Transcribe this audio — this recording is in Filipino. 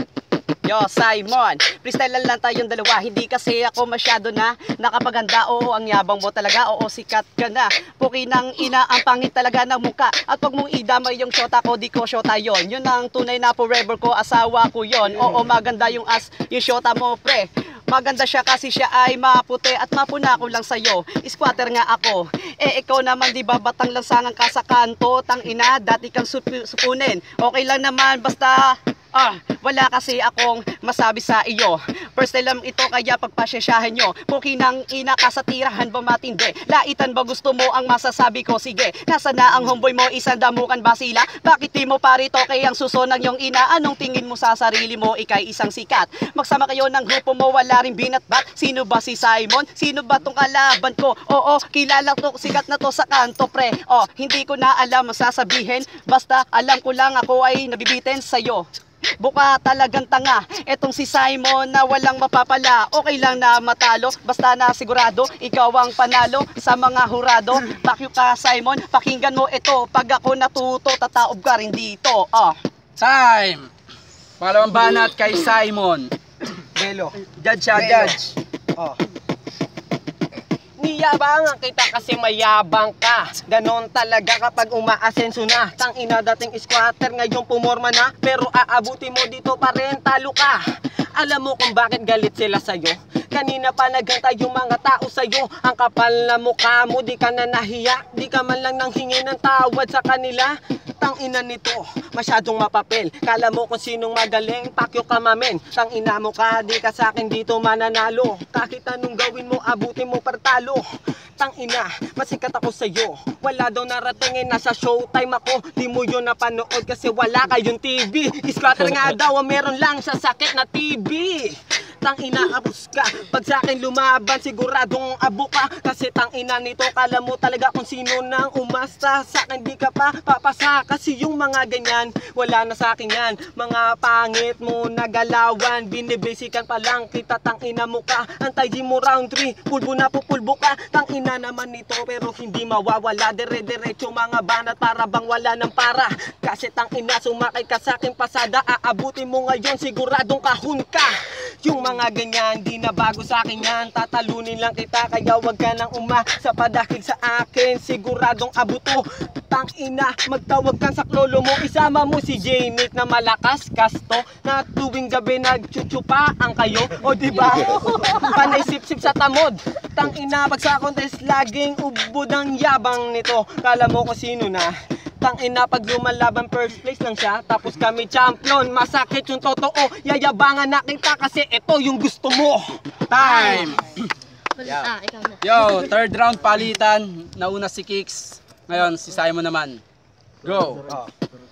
Yo, Simon. Freestyle lang tayong dalawa. Hindi kasi ako masyado na nakapaganda. Oo, ang yabang mo talaga. Oo, sikat ka na. Puki ng ina, ang pangit talaga ng muka. At pag mong idamay yung shota ko, di ko shota yon. Yun ang tunay na forever ko, asawa ko yon. Oo, maganda yung as, yung shota mo, pre. Maganda siya kasi siya ay maputi at mapuna ko lang sa'yo. Squatter nga ako. Eh, ikaw naman di ba batang lansangan ka sa kanto? Tang ina, dati kang sup- supunin. Okay lang naman, basta Ah, wala kasi akong masabi sa iyo. First time ito kaya pagpasyasyahan nyo. Puki ng ina ka sa tirahan ba matindi? Laitan ba gusto mo ang masasabi ko? Sige, nasa na ang homeboy mo? Isang damukan ba sila? Bakit di mo parito kay ang suso ng yung ina? Anong tingin mo sa sarili mo? Ikay isang sikat. Magsama kayo ng grupo mo, wala rin binatbat. Sino ba si Simon? Sino ba tong kalaban ko? Oo, kilala to, sikat na to sa kanto pre. Oh, hindi ko na alam ang sasabihin. Basta alam ko lang ako ay nabibitin sa'yo. Buka talagang tanga Etong si Simon na walang mapapala Okay lang na matalo Basta na sigurado Ikaw ang panalo sa mga hurado Pakyo ka Simon Pakinggan mo ito Pag ako natuto Tataob ka rin dito Ah Time! Pangalawang banat kay Simon. Belo. Judge siya, Belo. judge. Oh. Niyabangan kita kasi mayabang ka. Ganon talaga kapag umaasenso na. Tang ina dating squatter ngayon pumorma na. Pero aabuti mo dito pa rin talo ka Alam mo kung bakit galit sila sa'yo? Kanina pa nagantay yung mga tao sa'yo. Ang kapal na mukha mo di ka na nahiya. Di ka man lang nang hingi ng tawad sa kanila. Tang ina nito, masyadong mapapel. Kala mo kung sinong magaling, pakyo ka mamen. Tang ina mo ka, di ka sa akin dito mananalo. Kahit anong gawin mo, abutin mo partalo Tang ina, masikat ako sa'yo. Wala daw naratingin, nasa showtime ako. Di mo yun napanood kasi wala kayong TV Squatter nga daw, meron lang sa sakit na TV Tang ina, abos ka. Pag sa akin lumaban, siguradong abo ka. Kasi tang ina nito, kala mo talaga kung sino nang umasta. Sa akin di ka pa papasa Kasi yung mga ganyan, wala na sa akin yan. Mga pangit mo na galawan Binibasican pa lang kita, tang ina mo ka. Antayin mo round 3, pulbo na pupulbo ka. Tang ina naman nito, pero hindi mawawala. Dire-diretso mga banat para bang wala ng para. Kasi tang ina, sumakay ka sa akin pasada. Aabutin mo ngayon, siguradong kahun ka yung mga ganyan, di na bago sa akin yan. Tatalunin lang kita, kaya wag ka nang uma. Sa padakil sa akin, siguradong abuto Tang ina, magtawag ka sa klolo mo. Isama mo si J-Nick na malakas kasto. Na tuwing gabi nagchuchupa ang kayo. O di ba? Panay sip-sip sa tamod. Tang ina, pag sa contest Laging ubod ang yabang nito. Kala mo kung sino na Tang ina pag lumalaban first place lang siya Tapos kami champion Masakit yung totoo Yayabangan na kita kasi ito yung gusto mo Time! Ah, ikaw na. Yo, third round palitan. Nauna si Kicks. Ngayon, si Simon naman. Go!